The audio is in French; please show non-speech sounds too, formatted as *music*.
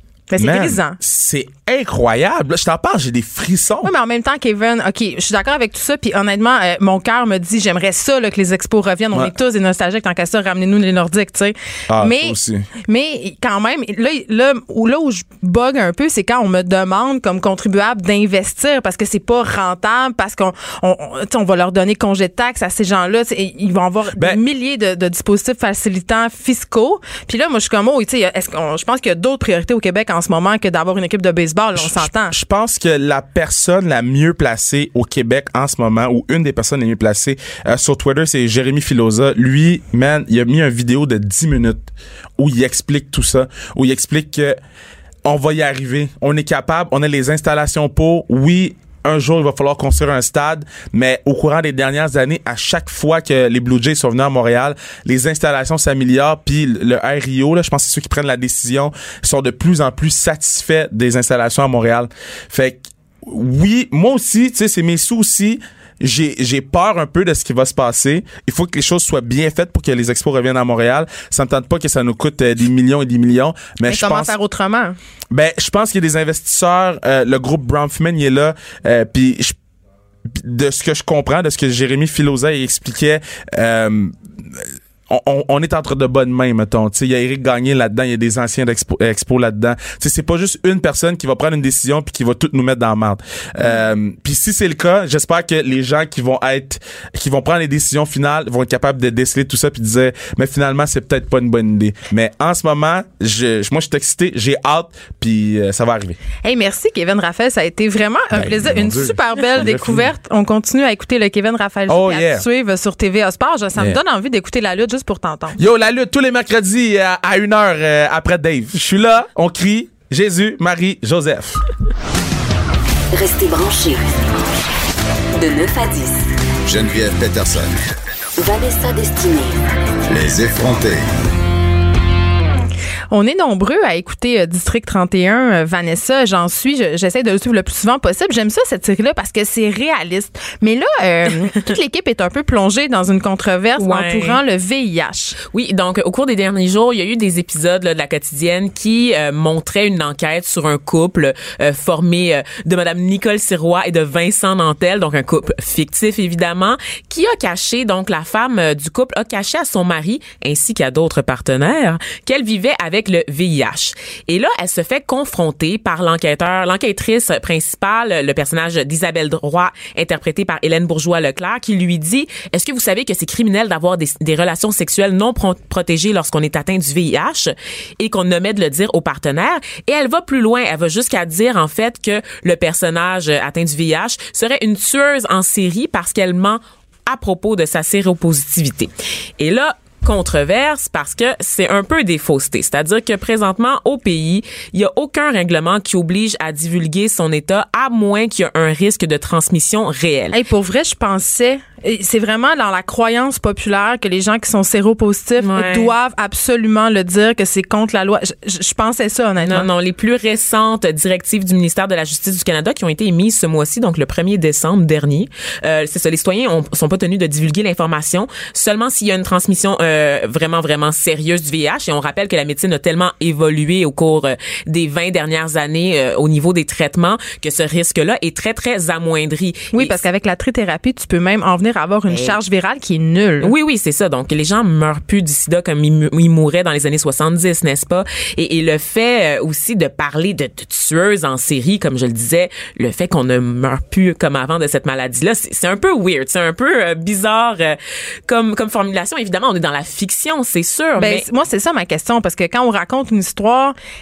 C'est grisant. C'est incroyable. Là, je t'en parle, j'ai des frissons. Oui, mais en même temps, Kevin, OK, je suis d'accord avec tout ça. Puis honnêtement, euh, mon cœur me dit, j'aimerais ça là, que les expos reviennent. On Ouais. est tous des nostalgiques. Tant qu'à ça, ramenez-nous les Nordiques, tu sais. Ah, mais, aussi. mais quand même, là, là, où, là où je bug un peu, c'est quand on me demande comme contribuable d'investir parce que c'est pas rentable, parce qu'on on, va leur donner congé de taxes à ces gens-là. Ils vont avoir Ben- des milliers de, de dispositifs facilitants fiscaux. Puis là, moi, je suis comme, oh, tu sais, je pense qu'il y a d'autres priorités au Québec en ce moment que d'avoir une équipe de baseball. On s'entend. Je pense que la personne la mieux placée au Québec en ce moment, ou une des personnes les mieux placées euh, sur Twitter, c'est Jérémy Filosa. Lui, man, il a mis une vidéo de 10 minutes où il explique tout ça, où il explique que on va y arriver, on est capable, on a les installations pour, oui, un jour, il va falloir construire un stade, mais au courant des dernières années, à chaque fois que les Blue Jays sont venus à Montréal, les installations s'améliorent, puis le RIO, là, je pense que ceux qui prennent la décision, sont de plus en plus satisfaits des installations à Montréal. Fait que, oui, moi aussi, tu sais, c'est mes soucis. J'ai, j'ai peur un peu de ce qui va se passer. Il faut que les choses soient bien faites pour que les expos reviennent à Montréal. Ça me tente pas que ça nous coûte euh, des millions et des millions, mais, Mais je comment pense faire autrement? ben, je pense qu'il y a des investisseurs. euh, le groupe Bronfman, il est là. Euh, Puis je- de ce que je comprends, de ce que Jérémy Filosa il expliquait, euh, on, on- on est entre de bonnes mains, mettons. Tu sais, il y a Eric Gagné là-dedans, il y a des anciens d'Expo Expo là-dedans. Tu sais, c'est pas juste une personne qui va prendre une décision puis qui va tout nous mettre dans la merde. Euh, puis si c'est le cas, j'espère que les gens qui vont être, qui vont prendre les décisions finales vont être capables de déceler tout ça puis de dire, mais finalement, c'est peut-être pas une bonne idée. Mais en ce moment, je, moi, je suis excité, j'ai hâte, puis euh, ça va arriver. Hey, merci, Kevin Raphaël. Ça a été vraiment un Ben, plaisir. Une Dieu. super belle découverte. On continue à écouter le Kevin Raphaël Oh, à yeah. te suivre sur TVA Sport. Ça me donne envie d'écouter la lutte juste pour t'entendre. Yo, la lutte tous les mercredis à, à une heure euh, après Dave. Je suis là, on crie Jésus, Marie, Joseph. Restez branchés. De 9 à 10. Geneviève Peterson. Vanessa Destinée. Les effrontés. On est nombreux à écouter euh, District 31. Euh, Vanessa, j'en suis. Je- J'essaie de le suivre le plus souvent possible. J'aime ça, cette série-là, parce que c'est réaliste. Mais là, euh, *laughs* toute l'équipe est un peu plongée dans une controverse Ouais. entourant le VIH. Oui, donc au cours des derniers jours, il y a eu des épisodes là, de la quotidienne qui euh, montraient une enquête sur un couple euh, formé de Madame Nicole Sirois et de Vincent Nantel, donc un couple fictif évidemment, qui a caché donc la femme du couple a caché à son mari ainsi qu'à d'autres partenaires qu'elle vivait avec le VIH. Et là, elle se fait confronter par l'enquêteur, l'enquêtrice principale, le personnage d'Isabelle Droit, interprétée par Hélène Bourgeois-Leclerc, qui lui dit Est-ce que vous savez que c'est criminel d'avoir des, relations sexuelles non pro- protégées lorsqu'on est atteint du VIH et qu'on omet de le dire aux partenaires Et elle va plus loin. Elle va jusqu'à dire, en fait, que le personnage atteint du VIH serait une tueuse en série parce qu'elle ment à propos de sa séropositivité. Et là, controverse parce que c'est un peu des faussetés. C'est-à-dire que présentement, au pays, il n'y a aucun règlement qui oblige à divulguer son état à moins qu'il y ait un risque de transmission réel. Hey, pour vrai, je pensais, et c'est vraiment dans la croyance populaire que les gens qui sont séropositifs Ouais. doivent absolument le dire, que c'est contre la loi. Je, pensais ça, honnêtement. Non, non, les plus récentes directives du ministère de la Justice du Canada qui ont été émises ce mois-ci, donc le 1er décembre dernier, euh, c'est ça, les citoyens ont, sont pas tenus de divulguer l'information seulement s'il y a une transmission euh, vraiment, vraiment sérieuse du VIH. Et on rappelle que la médecine a tellement évolué au cours euh, des 20 dernières années euh, au niveau des traitements que ce risque-là est très, très amoindri. Oui, Et parce qu'avec la trithérapie, tu peux même en venir à avoir une charge virale qui est nulle. Oui, oui, c'est ça. Donc, les gens meurent plus du sida comme ils, mou- ils mouraient dans les années 70, n'est-ce pas? Et, et le fait euh, aussi de parler de, de tueuses en série, comme je le disais, le fait qu'on ne meurt plus comme avant de cette maladie-là, c'est un peu weird, c'est un peu euh, bizarre euh, comme, comme formulation. Évidemment, on est dans la fiction, c'est sûr, Ben, mais... moi, c'est ça ma question, parce que quand on raconte une histoire,